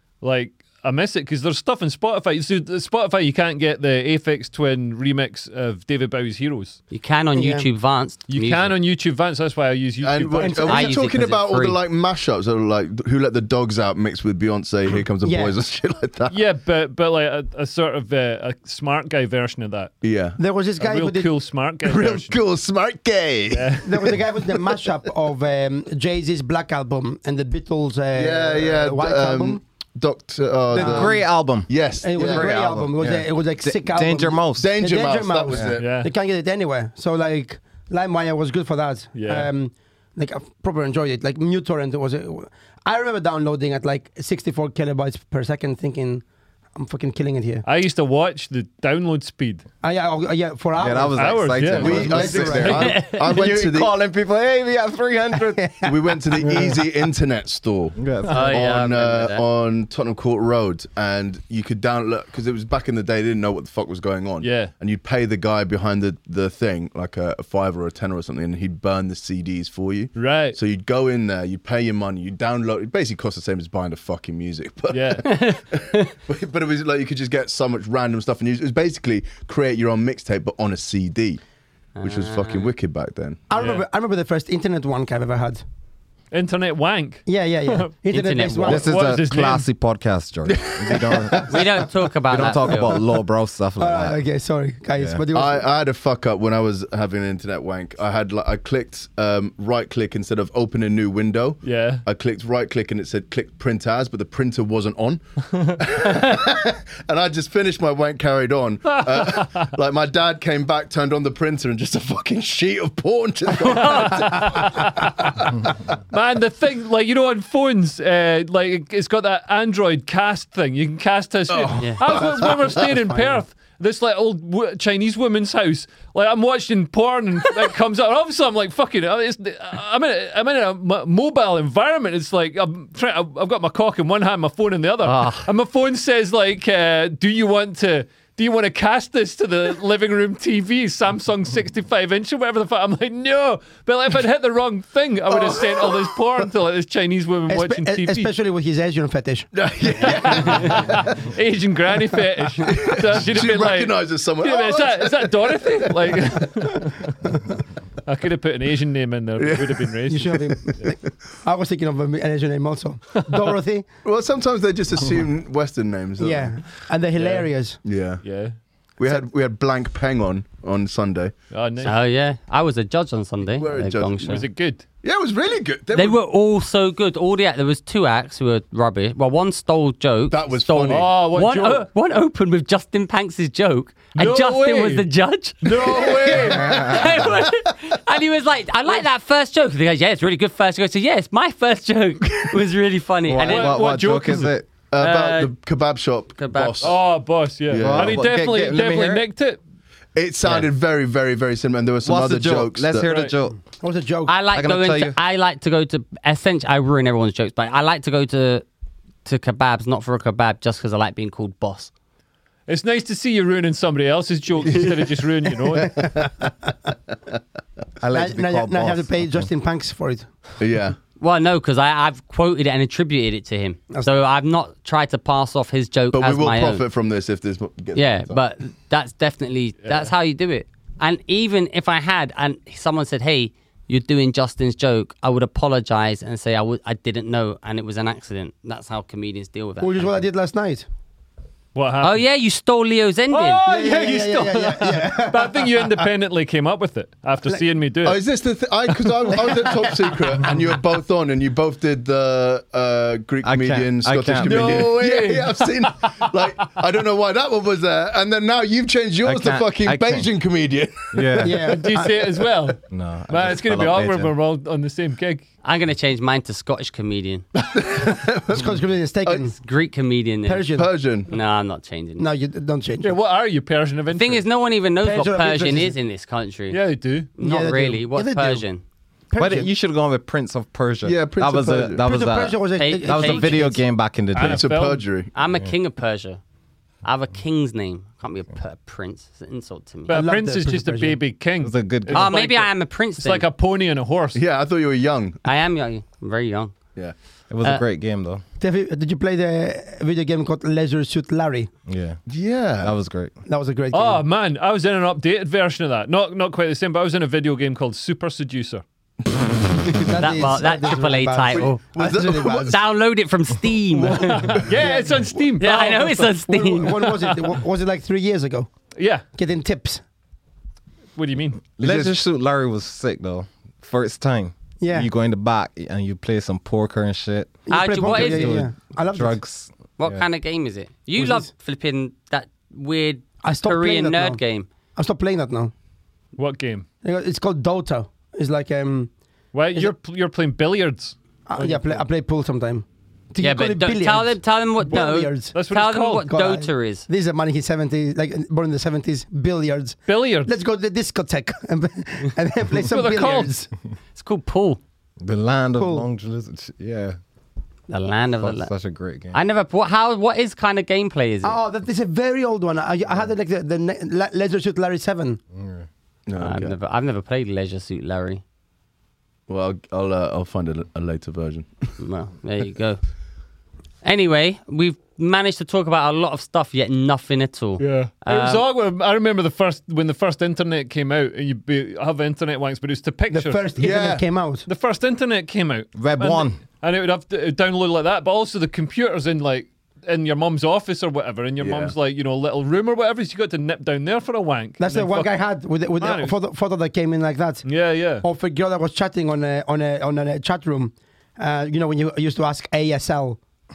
Like I miss it because there's stuff in Spotify. So the Spotify, you can't get the Aphex Twin remix of David Bowie's Heroes. You can on Yeah. YouTube Advanced. You Music. can on YouTube Vance. That's why I use YouTube. And Vance. what, are I we use it 'cause talking it's about all free. the like mashups of like who let the dogs out mixed with Beyonce, Here Comes the Yeah. Boys and shit like that? yeah, but but like a, a sort of uh, a smart guy version of that. Yeah. There was this A guy who real did. cool smart guy Real version. cool, smart gay. Yeah, There was a guy who did the mashup of um, Jay Z's Black Album and the Beatles' uh, yeah. uh, White um, Album. Doctor. Uh, the- Great album. Yes. And it was yeah. a great great album. album, It was yeah. a, it was like D- Um, sick album. Danger Mouse. Danger, Danger Mouse. Mouse. That was it. Yeah. They can't get it anywhere. So like LimeWire was good for that. Yeah. Um, like I proper enjoyed it. Like New Torrent was. A, I remember downloading at like 64 kilobytes per second, thinking, "I'm fucking killing it here." I used to watch the download speed. I, yeah, oh, yeah, for hours. Yeah, that was Ours, exciting. yeah. It We, was I, sick there. I, I went to You the calling people, hey, we have 300. we went to the Easy Internet store. Oh, yeah, I on remember uh, that. on Tottenham Court Road, and you could download because it was back in the day. They didn't know what the fuck was going on. Yeah. and you'd pay the guy behind the, the thing like a, a five or a ten or something, and he'd burn the CDs for you. Right. So you'd go in there, you'd pay your money, you would download. It basically cost the same as buying the fucking music, but Yeah. but it was like you could just get so much random stuff, and you, it was basically create your own mixtape, but on a Ah. CD, which was fucking wicked back then. I remember. I remember the first internet one I've ever had. Internet wank. Yeah, yeah, yeah. Internet-based Internet one. war. This is What is a his name? classy podcast, George. We don't, We don't talk about we don't that, talk Phil. about low bro stuff like Uh, that. okay, sorry, guys. Yeah. But it was, I, I had a fuck up when I was having an internet wank. I had like I clicked um, right click instead of open a new window. Yeah. I clicked right click and it said click print as, but the printer wasn't on. and I just finished my wank carried on. Uh, like my dad came back, turned on the printer, and just a fucking sheet of porn just got Man, the thing, like, you know, on phones, uh, like, it's got that Android cast thing. You can cast us. Yeah. I was when we were staying in Perth. This like old w- Chinese woman's house. Like I'm watching porn and it comes up. Obviously, I'm like fucking. uh, It's, I'm in. A, I'm in a m- mobile environment. It's like I'm trying. I've I've got my cock in one hand, my phone in the other, and my phone says like, uh, "Do you want to? Do you want to cast this to the living room TV, Samsung 65 inch or whatever the fuck?" I'm like, "No." But like, if I'd hit the wrong thing, I would have sent all this porn to like this Chinese woman espe- watching e- TV. especially with his Asian fetish. Asian granny fetish. So she'd have she been like, recognizes someone. Yeah, but is Oh, that is that Dorothy? Like, I could have put an Asian name in there. but It would have been You racist. should have him. I was thinking of an Asian name also, Dorothy. well, sometimes they just assume Western names. don't yeah, and they're hilarious. they? Yeah. Yeah. We had we had blank peng on on Sunday. Oh, nice. Oh yeah, I was a judge on Sunday. were a at judge. Gong Show. Was it good? Yeah, it was really good. They were all so good. All the act, there was two acts who were rubbish. Well, one stole jokes. That was stole, funny. Ah, Oh, what one, joke? one opened with Justin Panks' joke, and No Justin way. was the judge. No way. and he was like, "I like that first joke." And he goes, "Yeah, it's really good first joke." I said, "Yeah, it's my first joke." It was really funny. What, and it, what, what what joke joke is is it? Uh, about Uh, the kebab shop kebab- boss. oh, boss. Yeah. Yeah. And he Well, get- definitely get- let me definitely hear it. nicked it. It sounded very, very, very similar. And there were some What's other the joke? jokes. Let's that- hear the Right. joke. What was a joke? I like I cannot going. tell To, you. I like to go to. Essentially, I ruin everyone's jokes, but I like to go to to kebabs, not for a kebab, just because I like being called boss. It's nice to see you ruining somebody else's jokes instead of just ruining your own. I now, like to be now- called now you have to boss. pay Justin Panks for it. Yeah. Well, no, because I've quoted it and attributed it to him, so I've not tried to pass off his joke But as we will my profit own. from this if this gets Yeah, but that's definitely that's how you do it. And even if I had, and someone said, "Hey, you're doing Justin's joke," I would apologize and say I w- I didn't know, and it was an accident. That's how comedians deal with that. Which is what I did last night. What oh happened? yeah, you stole Leo's ending. Oh, yeah, yeah, you yeah, still. yeah, but I think you independently came up with it after seeing me do it. Oh, is this the thing? Because I, I was at Top Secret and you were both on and you both did the uh, Greek I can't- comedian, I Scottish can't. comedian. No way. Yeah, yeah, I've seen. Like, I don't know why that one was there. And then now you've changed yours to can't- fucking I can't. Beijing comedian. Yeah. Yeah. do you see it as well? No. I Man, just it's going fell to be off awkward later. when we're all on the same gig. I'm gonna change mine to Scottish comedian, That's because you're mistaken. Greek comedian. then. Persian. Oh, Persian. No, I'm not changing. no, you d- don't change. Yeah, it. what are you, Persian of The thing is, no one even knows Persian what of interest Persian is- is in this country. yeah, they do. Not Yeah, they do. really. Yeah, What's they do. Persian? Why Persian. didn't- you should have gone with Prince of Persia. Yeah, Prince that of was Persia. A, that Prince was of a, Persia was a, Hey, that was a Hey, video game back in the day. It's a film. perjury. I'm a king of Persia. I have a king's name. I can't be a per- prince. It's an insult to me. But a love prince the is Prince just of a Persia. baby king. was a good It's guy. oh, like maybe a- I am a prince. It's then. like a pony and a horse. Yeah, I thought you were young. I am young. I'm very young. Yeah. It was Uh, a great game though. Tefi, Did you play the video game called Leisure Suit Larry? Yeah. That Yeah. was great. That was a great Oh game. man, I was in an updated version of that. Not not quite the same, but I was in a video game called Super Seducer. That is- bar- that is triple A bad. title. That's Was that- really bad. Download it from Steam. yeah, Yeah, it's on Steam. Oh, I know it's on When, Steam. when was it? Wa- Was it like three years ago? Yeah. Getting tips. What do you mean? Let's just- just shoot Larry was sick though. First time. Yeah. You go in the back and you play some poker and shit. You Ah, play do- what poker, is yeah, it? yeah, yeah. I love drugs. What Yeah. kind of game is it? You What's love this? flipping that weird I stopped playing Korean that nerd now. game. I stopped playing that now. What game? It's called Dota. It's like um, Why you're pl- you're playing billiards. I, yeah, I play, I play pool sometime. Do you Yeah, call but it don't- tell billiards? them tell them what no, Billiards. That's what tell it's them called. what God, Dota is. This is a man in his seventies, like born in the seventies. Billiards. Billiards. Let's go to the discotheque and, and then play some what they're called. billiards. It's called pool. The land of Cool. long lizards. Yeah. The land of the. That's La- such a great game. I never. What? How? What is kind of gameplay? Is it? Oh, that is a very old one. I, I had it like the, the ne- La- Leisure Suit Larry Seven. No, I've okay. never. I've never played Leisure Suit Larry. Well, I'll, I'll, uh, I'll find a, a later version. Well, there you go. Anyway, we've managed to talk about a lot of stuff, yet nothing at all. Yeah, it was Um, awkward. I remember the first when the first internet came out, and you be, have internet wanks, but it was The to pictures. first internet Yeah. came out. the first internet came out. Web and, one. And it would have to it would download like that, but also the computers in like in your mum's office or whatever, in your Yeah. mum's like you know little room or whatever. So you got to nip down there for a wank. That's the and then one fuck- guy had with the, with Man, it the was- photo, photo that came in like that. Yeah, yeah. Of a girl that was chatting on a on a on a chat room. Uh, you know when you used to ask ASL.